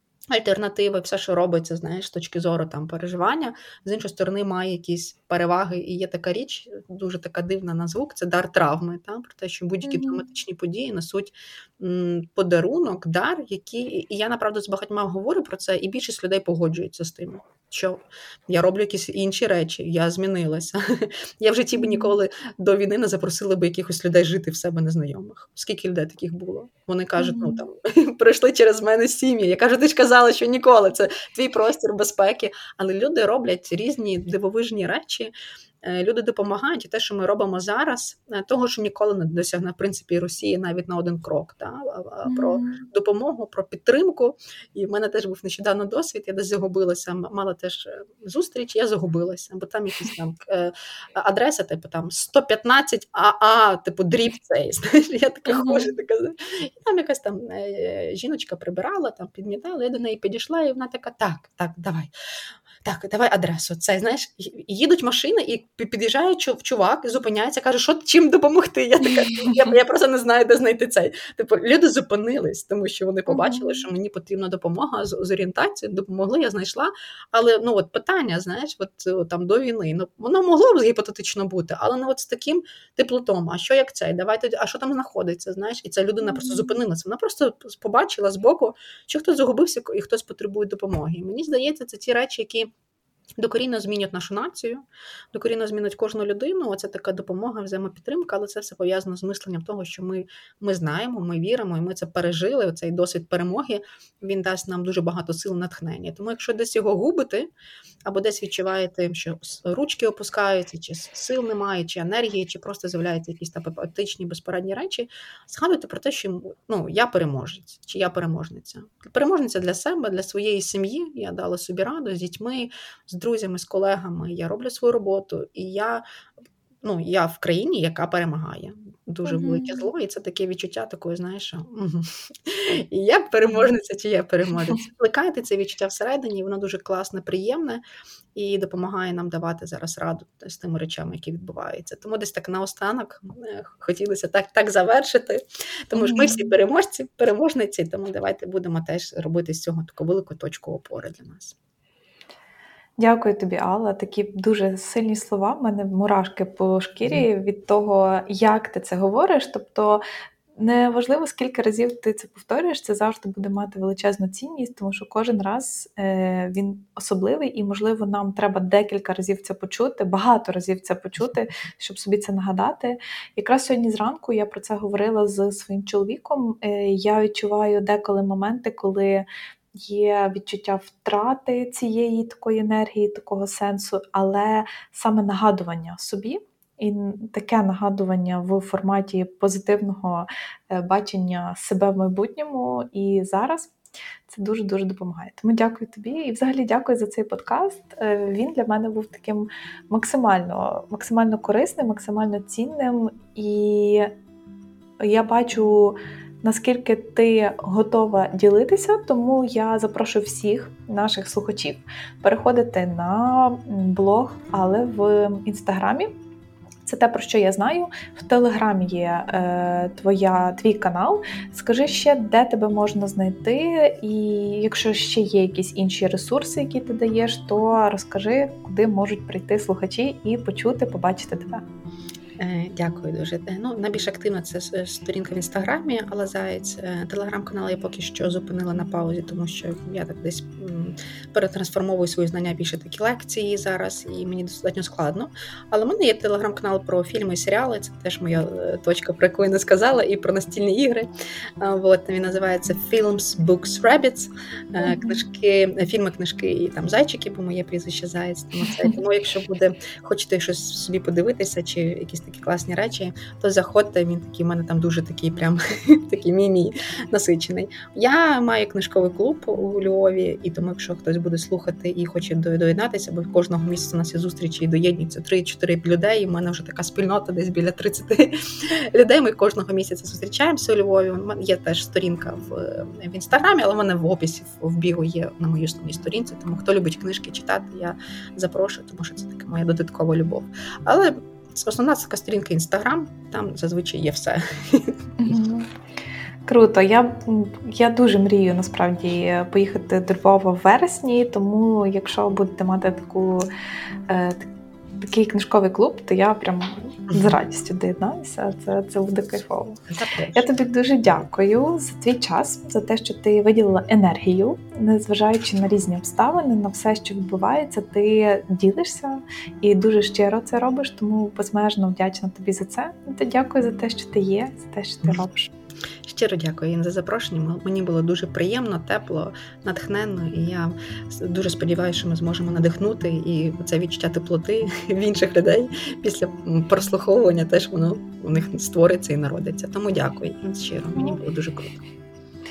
альтернатива, все, що робиться, знаєш, з точки зору там переживання, з іншої сторони, має якісь переваги. І є така річ, дуже така дивна на звук, це дар травми. Та? Про те, що будь-які травматичні події несуть м, подарунок, дар, який. І я направду з багатьма говорю про це, і більшість людей погоджується з тим. Що я роблю якісь інші речі, я змінилася. Я в житті би ніколи до війни не запросила би якихось людей жити в себе незнайомих. Скільки людей таких було? Вони кажуть, ну там пройшли через мене сім'ї. Я кажу, ти ж казала, що ніколи це твій простір безпеки. Але люди роблять різні дивовижні речі. Е, Люди допомагають, і те, що ми робимо зараз, е, того, що ніколи не досягне в принципі Росії навіть на один крок. Та? Про допомогу, про підтримку. І в мене теж був нещодавно досвід. Я десь загубилася, мала теж е, зустріч, я загубилася, бо там якісь там адреса, типу там 115 АА, типу дріб цей. Знаєш, я така хожу, така і там якась там жіночка прибирала, там підмітала. Я до неї підійшла, і вона така: так, так, давай. Так, давай адресу. Це знаєш, їдуть машини, і під'їжджає чу- чувак, зупиняється, каже, що чим допомогти. Я така, я, я просто не знаю, де знайти цей. Типу, люди зупинились, тому що вони побачили, що мені потрібна допомога з, з орієнтацією, допомогли, я знайшла. Але ну от питання, знаєш, от, от там до війни, ну воно могло б гіпотетично бути, але не от з таким теплотом. А що як цей? Давайте, а що там знаходиться? Знаєш, і ця людина просто зупинилася. Вона просто побачила збоку, що хтось загубився і хтось потребує допомоги. І мені здається, це ті речі, які. Докорінно змінять нашу націю, докорінно змінять кожну людину. Оце така допомога, взаємопідтримка, але це все пов'язано з мисленням того, що ми, ми знаємо, ми віримо, і ми це пережили. Цей досвід перемоги він дасть нам дуже багато сил натхнення. Тому, якщо десь його губите, або десь відчуваєте, що ручки опускаються, чи сил немає, чи енергії, чи просто з'являються якісь там апатичні, безпорадні речі, згадуйте про те, що ну, я переможець, чи я переможниця. Переможниця для себе, для своєї сім'ї. Я дала собі раду з дітьми, з друзями, з колегами. Я роблю свою роботу, і я. Ну, я в країні, яка перемагає. Дуже велике зло, і це таке відчуття такої, знаєш, що і я переможниця, чи я переможець. Плекайте це відчуття всередині, воно дуже класне, приємне і допомагає нам давати зараз раду з тими речами, які відбуваються. Тому десь так наостанок е, хотілося так, так завершити. Тому ж ми всі переможці, переможниці, тому давайте будемо теж робити з цього таку велику точку опори для нас. Дякую тобі, Алла. Такі дуже сильні слова. В мене мурашки по шкірі від того, як ти це говориш. Тобто, не важливо, скільки разів ти це повторюєш, це завжди буде мати величезну цінність, тому що кожен раз е, він особливий, і, можливо, нам треба декілька разів це почути, багато разів це почути, щоб собі це нагадати. Якраз сьогодні зранку я про це говорила з своїм чоловіком. Е, я відчуваю деколи моменти, коли є відчуття втрати цієї такої енергії, такого сенсу, але саме нагадування собі. І таке нагадування в форматі позитивного е, бачення себе в майбутньому і зараз Це дуже дуже допомагає. Тому дякую тобі і взагалі дякую за цей подкаст. Е, він для мене був таким максимально, максимально корисним, максимально цінним. І я бачу. Наскільки ти готова ділитися, тому я запрошую всіх наших слухачів переходити на блог, але в інстаграмі. Це те, про що я знаю. В Телеграмі є е, твоя, твій канал. Скажи ще, де тебе можна знайти, і якщо ще є якісь інші ресурси, які ти даєш, то розкажи, куди можуть прийти слухачі і почути, побачити тебе. Е, дякую дуже. Е, ну найбільш активно це сторінка в інстаграмі, але заяць е, телеграм-канал я поки що зупинила на паузі, тому що я так десь перетрансформовую свої знання більше такі лекції зараз, і мені достатньо складно. Але в мене є телеграм-канал про фільми і серіали. Це теж моя точка, про яку я не сказала, і про настільні ігри. От він називається Films, Books, Rabbits. Книжки, фільми, книжки і там зайчики, бо моє прізвище Заєць. Тому це тому, якщо буде хочете щось собі подивитися, чи якісь такі класні речі, то заходьте. Він такий, в мене там дуже такий, прям такий мімі насичений. Я маю книжковий клуб у Львові, і тому, якщо хтось буде слухати і хоче доєднатися, бо кожного місяця у нас є зустрічі і доєднуються 3-4 людей. В мене вже така спільнота, десь біля 30 людей. Ми кожного місяця зустрічаємося у Львові. У є теж сторінка в в інстаграмі, але в мене в описі в біо є на моїй основній сторінці. Тому хто любить книжки читати, я запрошую, тому що це така моя додаткова любов. Але Основна це сторінка Інстаграм, там зазвичай є все. Круто, я я дуже мрію насправді поїхати до Львова в вересні, тому якщо будете мати таку е, такий книжковий клуб, то я прям з радістю доєднаюся. Це це буде кайфово. Я тобі дуже дякую за твій час, за те, що ти виділила енергію, незважаючи на різні обставини, на все, що відбувається, ти ділишся і дуже щиро це робиш. Тому безмежно вдячна тобі за це. Дякую за те, що ти є, за те, що ти робиш. Щиро дякую Ін, за запрошення. Мені було дуже приємно, тепло, натхненно, і я дуже сподіваюся, що ми зможемо надихнути і це відчуття теплоти в інших людей після прослуховування теж воно у них створиться і народиться. Тому дякую щиро. Мені було дуже круто.